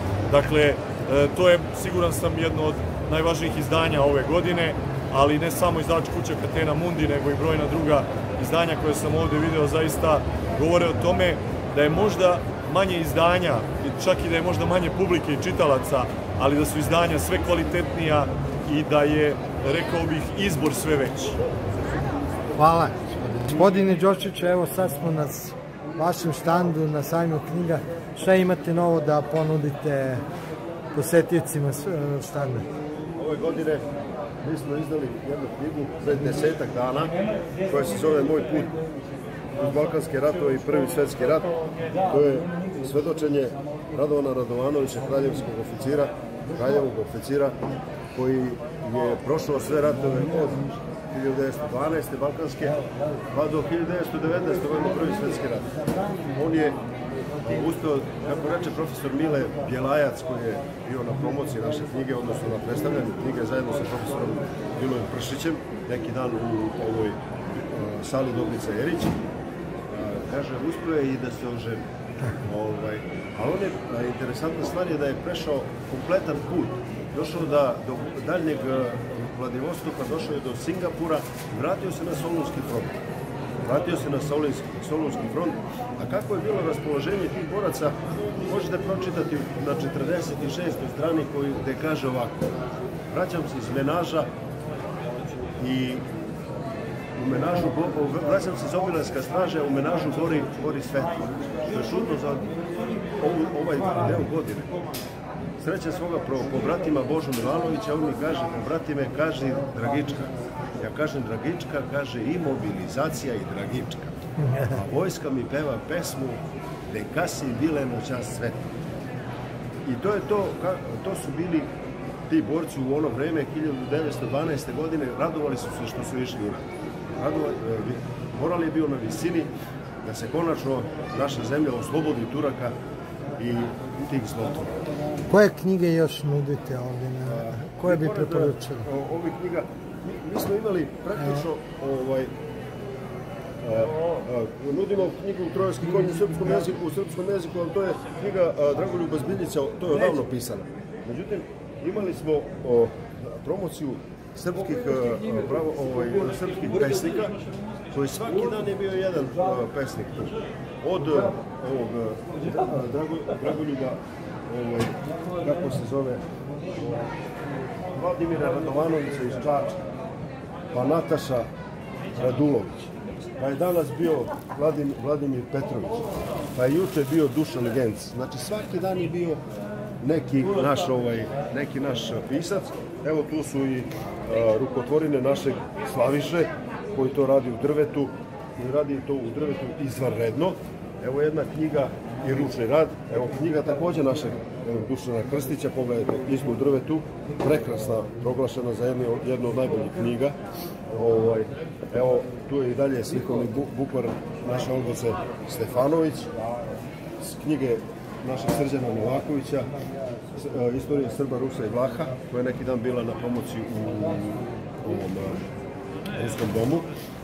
Dakle, e, to je, siguran sam, jedno od najvažnijih izdanja ove godine, ali ne samo izdavač kuća Katena Mundi, nego i brojna druga izdanja koje sam ovde video zaista govore o tome da je možda manje izdanja, čak i da je možda manje publike i čitalaca, ali da su izdanja sve kvalitetnija i da je, rekao bih, izbor sve veći. Hvala. Gospodine Đočić, evo sad smo na vašem štandu na sajmu knjiga. Šta imate novo da ponudite posetiocima štanda? Ove godine mi smo izdali jednu knjigu pred desetak dana koja se zove Moj put uz Balkanske ratove i Prvi svetski rat. To je svedočenje Radovana Radovanovića, kraljevskog oficira, kraljevog oficira koji je prošao sve ratove od 1912. Balkanske pa do 1919. vojno prvi svetski rat. On je uspeo, kako reče profesor Mile Bjelajac koji je bio na promociji naše knjige, odnosno na predstavljanju knjige zajedno sa profesorom Milojem Pršićem, neki dan u ovoj uh, sali Dobrica Jerić, uh, kaže, uspeo je i da se oženi. Ovaj, ali on je, interesantna stvar je da je prešao kompletan put, došao da, do daljnjeg Vladivostoka, došao je do Singapura vratio se na Solunski front. Vratio se na Solunski, front, a kako je bilo raspoloženje tih boraca, možete pročitati na 46. strani koji gde kaže ovako. Vraćam se iz menaža i u menažu, vraćam se iz obilaska straže, u menažu gori, gori svetlo. To je šutno za ovaj deo godine sreće svoga pro, po bratima Božo Milanovića, on mi kaže, po bratime, kaže Dragička. Ja kažem Dragička, kaže i mobilizacija i Dragička. A vojska mi peva pesmu Neka si bile noćas sveta. I to je to, to su bili ti borci u ono vreme, 1912. godine, radovali su se što su išli u rat. E, moral je bio na visini da se konačno naša zemlja oslobodi Turaka i tih zlotova. Koje knjige još nudite ovdje? Na, koje bi preporučili? Ovi knjiga, mi, mi smo imali praktično ovaj, a, a, nudimo knjigu Trojanski konj u srpskom jeziku, u srpskom jeziku, ali to je knjiga a, Dragoljuba Zbiljica, to je odavno pisana. Međutim, imali smo o, promociju srpskih, pravo, ovaj, srpskih pesnika, koji svaki dan je bio jedan pesnik tu. Od ovog Drago, Dragoljuba, ovaj, kako se zove, Vladimira Radovanovića iz Čačka, pa Nataša Radulović, pa je danas bio Vladim, Vladimir Petrović, pa je juče bio Dušan Genc. Znači svaki dan je bio neki naš ovaj neki naš pisac. Evo tu su i a, rukotvorine našeg Slaviše koji to radi u drvetu, koji radi to u drvetu izvanredno. Evo jedna knjiga i ručni rad. Evo knjiga takođe našeg Dušana Krstića, pogledajte, isto u drvetu, prekrasna, proglašena za jednu, jednu od najboljih knjiga. Ovaj, evo, tu je i dalje slikovni bu, bukvar naše Olgoce Stefanović, knjige našeg Srđana Novakovića, e, istorija Srba, Rusa i Vlaha, koja je neki dan bila na pomoći u, ovom e, Ruskom domu.